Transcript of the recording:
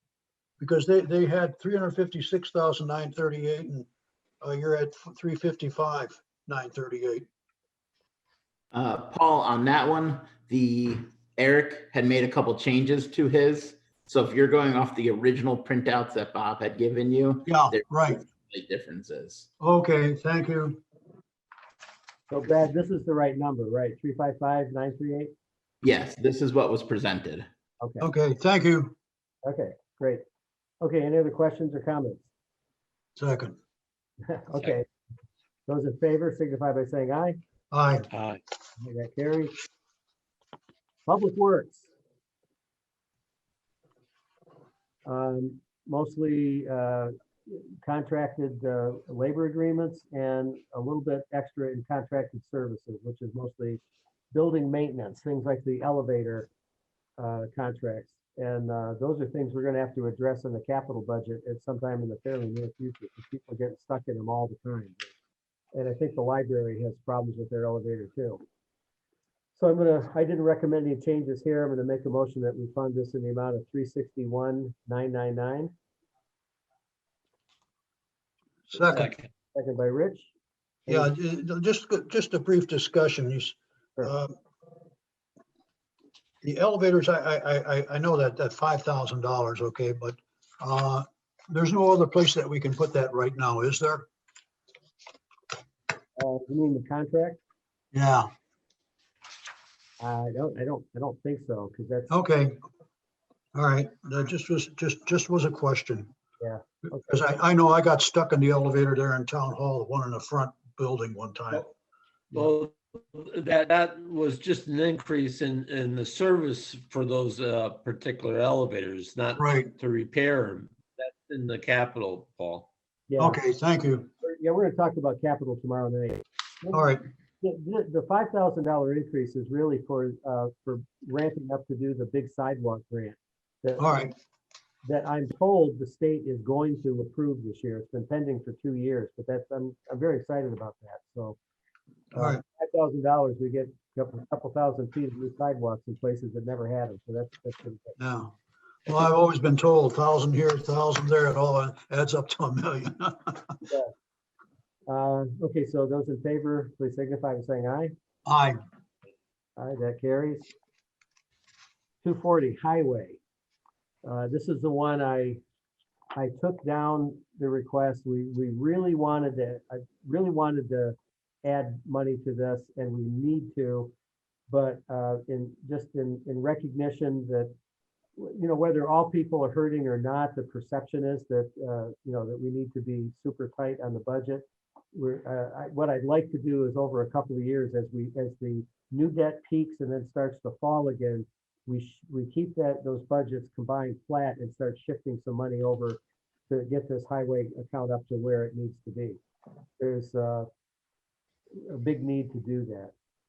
because they, they had three hundred fifty-six thousand nine thirty-eight and uh, you're at three fifty-five, nine thirty-eight. Uh, Paul, on that one, the Eric had made a couple changes to his. So if you're going off the original printouts that Bob had given you, Yeah, There- right. big differences. Okay, thank you. So Brad, this is the right number, right? Three five five nine three eight? Yes, this is what was presented. Okay, Okay, thank you. okay, great. Okay, any other questions or comments? Second. Okay. Those in favor signify by saying aye. Aye. Aye. Aye, That carries. Public Works. Um, Mostly uh, contracted uh, labor agreements and a little bit extra in contracted services, which is mostly building maintenance, things like the elevator uh, contracts. And uh, those are things we're going to have to address in the capital budget at sometime in the fairly near future. because People are getting stuck in them all the time. And I think the library has problems with their elevator too. So I'm gonna, I didn't recommend any changes here. I'm gonna make a motion that we fund this in the amount of three sixty-one, nine nine nine. Second. Second. Second by Rich. Any- Yeah, ju- ju- just, just a brief discussion. These, Sure. um, The elevators, I, I, I- I, I know that, that five thousand dollars, okay, but, uh, there's no other place that we can put that right now, is there? Uh, you mean the contract? Yeah, I don't, I don't, I don't think so, because that's, okay. All right, that just was, just, just was a question. Yeah, okay. Because I, I know I got stuck in the elevator there in Town Hall, the one in the front building one time. Oh. Well, that, that was just an increase in, in the service for those uh, particular elevators, not Right, to repair them. That's in the capital, Paul. yeah, okay, thank you. yeah, we're gonna talk about capital tomorrow night. All right, The, the, the five thousand dollar increase is really for, uh, for ramping up to do the big sidewalk grant. that- all right, that I'm told the state is going to approve this year. It's been pending for two years, but that's, I'm, I'm very excited about that, so. uh, all right. Five thousand dollars, we get a couple, couple thousand feet of new sidewalks in places that never had them, so that's, that's. pretty good. Yeah. Well, I've always been told thousand here, thousand there, it all adds up to a million. Uh, okay, so those in favor, please signify by saying aye. Aye, Aye, that carries. Two forty highway. Uh, this is the one I, I took down the request. We, we really wanted to, I really wanted to add money to this and we need to. But, uh, in, just in, in recognition that, w- you know, whether all people are hurting or not, the perception is that, uh, you know, that we need to be super tight on the budget. We're, uh, I, what I'd like to do is over a couple of years as we, as the new debt peaks and then starts to fall again, we, sh- we keep that, those budgets combined flat and start shifting some money over to get this highway account up to where it needs to be. There's uh, a big need to do that.